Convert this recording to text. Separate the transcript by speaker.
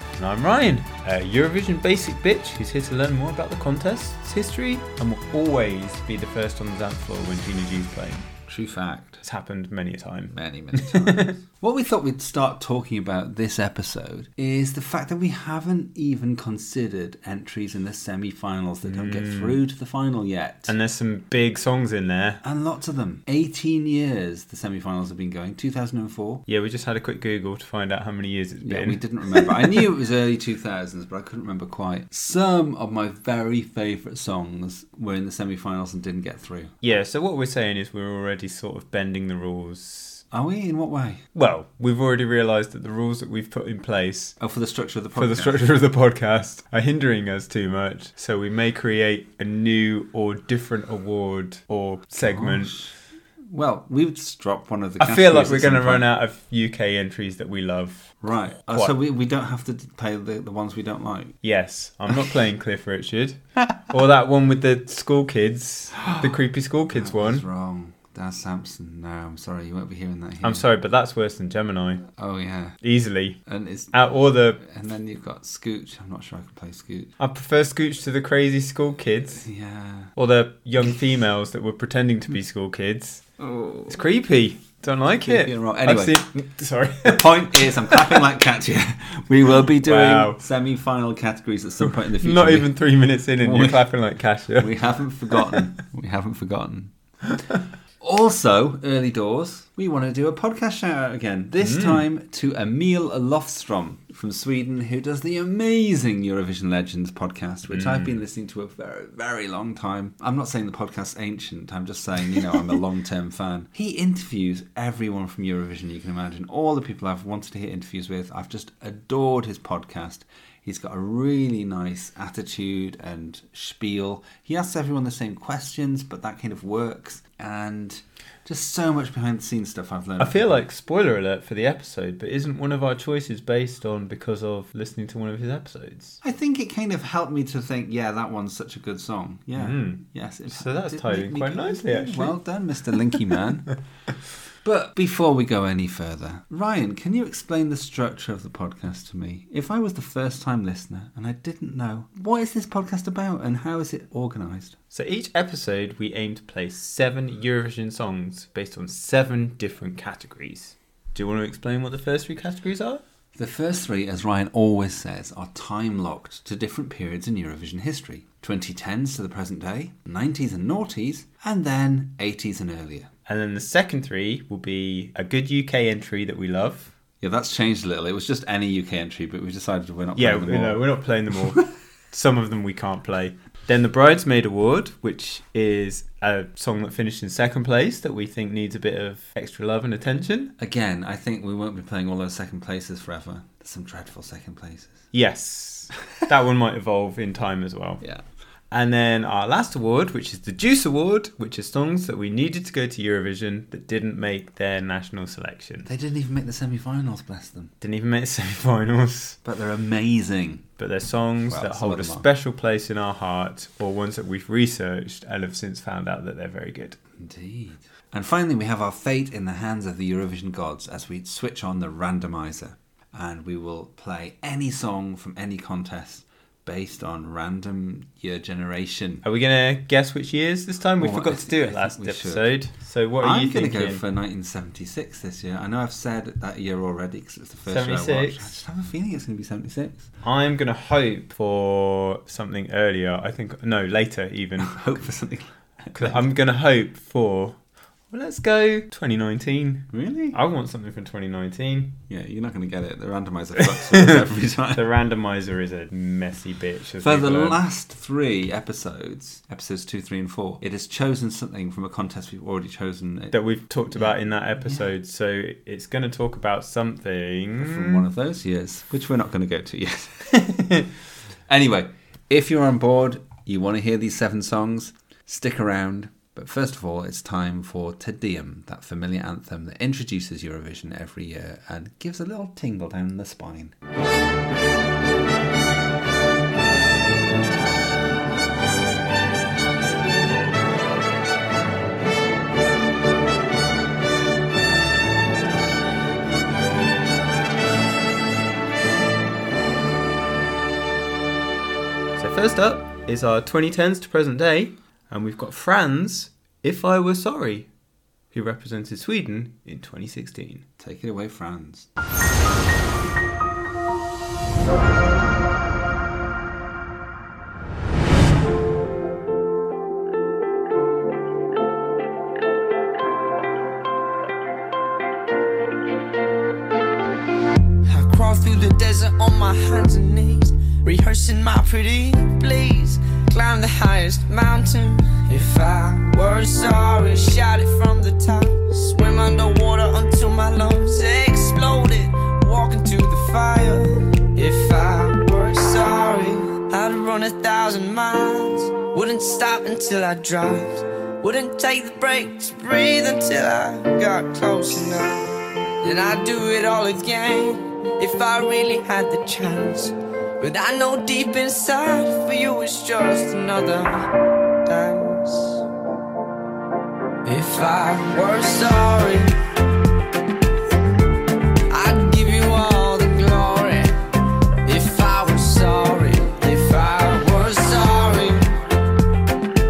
Speaker 1: And I'm Ryan, a Eurovision basic bitch who's here to learn more about the contest's history and will always be the first on the dance floor when Gina G's playing.
Speaker 2: True fact.
Speaker 1: It's happened many a time.
Speaker 2: Many, many times. what we thought we'd start talking about this episode is the fact that we haven't even considered entries in the semi finals that don't get hmm. through to the final yet.
Speaker 1: And there's some big songs in there.
Speaker 2: and lots of them. 18 years the semi finals have been going. 2004.
Speaker 1: Yeah, we just had a quick Google to find out how many years it's been.
Speaker 2: we didn't remember. I knew it was early 2000s, but I couldn't remember quite. Some of my very favourite songs were in the semi finals and didn't get through.
Speaker 1: Yeah, so what we're saying is we're already sort of bending the rules.
Speaker 2: Are we? In what way?
Speaker 1: Well, we've already realised that the rules that we've put in place
Speaker 2: Oh, for the structure of the podcast.
Speaker 1: for the structure of the podcast are hindering us too much. So we may create a new or different award or segment.
Speaker 2: Well, we've just dropped one of the.
Speaker 1: I feel like we're going to run out of UK entries that we love.
Speaker 2: Right. Uh, so we, we don't have to play the, the ones we don't like.
Speaker 1: Yes, I'm not playing Cliff Richard or that one with the school kids, the creepy school kids
Speaker 2: That
Speaker 1: one.
Speaker 2: wrong. Daz Sampson. No, I'm sorry. You won't be hearing that here.
Speaker 1: I'm sorry, but that's worse than Gemini.
Speaker 2: Oh, yeah.
Speaker 1: Easily.
Speaker 2: And it's.
Speaker 1: Out or the
Speaker 2: And then you've got Scooch. I'm not sure I can play Scooch.
Speaker 1: I prefer Scooch to the crazy school kids
Speaker 2: Yeah.
Speaker 1: or the young females that were pretending to be school kids.
Speaker 2: Oh.
Speaker 1: It's creepy. Don't like it.
Speaker 2: Anyway.
Speaker 1: seen- sorry.
Speaker 2: The point is, I'm clapping like Katya. We will be doing
Speaker 1: Wow.
Speaker 2: semi-final categories at some point in the future.
Speaker 1: Not even three minutes in and
Speaker 2: We-
Speaker 1: you're clapping like Kasia.
Speaker 2: We haven't forgotten. we haven't forgotten. Also, early doors, we want to do a podcast shout out again. This
Speaker 1: Mm.
Speaker 2: time to Emil Lofstrom from Sweden, who does the amazing Eurovision Legends podcast, which I've
Speaker 1: Mm.
Speaker 2: been listening to a very, very long time. I'm not saying the podcast's ancient. I'm just saying, you know, I'm a long-term fan. He interviews everyone from Eurovision you can imagine. All the people I've wanted to hear interviews with. I've just adored his podcast. He's got a really nice attitude and spiel. He asks everyone the same questions, but that kind of works. And just so much behind the scenes stuff I've learned.
Speaker 1: I feel like spoiler alert for the episode, but isn't one of our choices based on because of listening to one of his episodes?
Speaker 2: I think it kind of helped me to think, yeah, that one's such a good song. Yeah.
Speaker 1: Mm.
Speaker 2: Yes.
Speaker 1: So that's tied in quite nicely, actually."
Speaker 2: Well done, Mr. Linky Man. but before we go any further, Ryan, can you explain the structure of the podcast to me? If I was the first time listener and I didn't know, what is this podcast about and how is it organised?
Speaker 1: So each episode, we aim to play seven Eurovision songs based on seven different categories. Do you want to explain what the first three categories are?
Speaker 2: The first three, as Ryan always says, are time locked to different periods in Eurovision history 2010s to the present day, 90s and noughties, and then 80s and earlier.
Speaker 1: And then the second three will be a good UK entry that we love.
Speaker 2: Yeah, that's changed a little. It was just any UK entry, but we decided we're not
Speaker 1: Yeah,
Speaker 2: playing them all.
Speaker 1: know we're not playing them all. Some of them we can't play. Then the Bridesmaid Award, which is a song that finished in second place that we think needs a bit of extra love and attention.
Speaker 2: Again, I think we won't be playing all those second places forever. There's some dreadful second places.
Speaker 1: Yes, that one might evolve in time as well.
Speaker 2: Yeah.
Speaker 1: And then our last award, which is the Deuce Award, which is songs that we needed to go to Eurovision that didn't make their national selection.
Speaker 2: They didn't even make the semi finals, bless them.
Speaker 1: Didn't even make the semi-finals.
Speaker 2: But they're amazing.
Speaker 1: But they're songs
Speaker 2: Well,
Speaker 1: that hold a
Speaker 2: of them are.
Speaker 1: special place in our heart, or ones that we've researched and have since found out that they're very good.
Speaker 2: Indeed. And finally, we have our fate in the hands of the Eurovision gods as we switch on the randomizer. And we will play any song from any contest based on random year generation.
Speaker 1: Are we gonna guess which years this time? We
Speaker 2: Well,
Speaker 1: forgot to do it last
Speaker 2: we should.
Speaker 1: episode. So what are
Speaker 2: I'm
Speaker 1: you
Speaker 2: going to
Speaker 1: thinking?
Speaker 2: go for 1976 this year. I know I've said that year already because it's the first year I watched.
Speaker 1: 76?
Speaker 2: I just have a feeling it's going to be 76.
Speaker 1: I'm gonna hope for something earlier. I think no later even.
Speaker 2: Hope for something.
Speaker 1: I'm gonna hope for Well, let's go 2019.
Speaker 2: Really?
Speaker 1: I want something from 2019.
Speaker 2: Yeah, you're not going to get it. The randomizer fucks with us every time.
Speaker 1: The randomizer is a messy bitch. as
Speaker 2: For
Speaker 1: we've
Speaker 2: the
Speaker 1: learned.
Speaker 2: last three episodes, episodes two, three, and four, it has chosen something from a contest we've already chosen it
Speaker 1: that we've talked about in that episode. So it's going to talk about something
Speaker 2: from one of those years, which we're not going to go to yet. anyway, if you're on board, you want to hear these seven songs, stick around. But first of all, it's time for Te Deum, that familiar anthem that introduces Eurovision every year and gives a little tingle down the spine.
Speaker 1: So first up is our 2010s to present day, and we've got Frans, If I Were Sorry, who represented Sweden in 2016.
Speaker 2: Take it away,
Speaker 3: Frans. Hands rehearsing my pretty please. Climb the highest mountain. If I were sorry, shout it from the top. Swim underwater until my lungs exploded. Walk into the fire. If I were sorry, I'd run a thousand miles. Wouldn't stop until I dropped. Wouldn't take the break to breathe until I got close enough. Then I'd do it all again if I really had the chance. But I know deep inside for you it's just another dance. If I were sorry,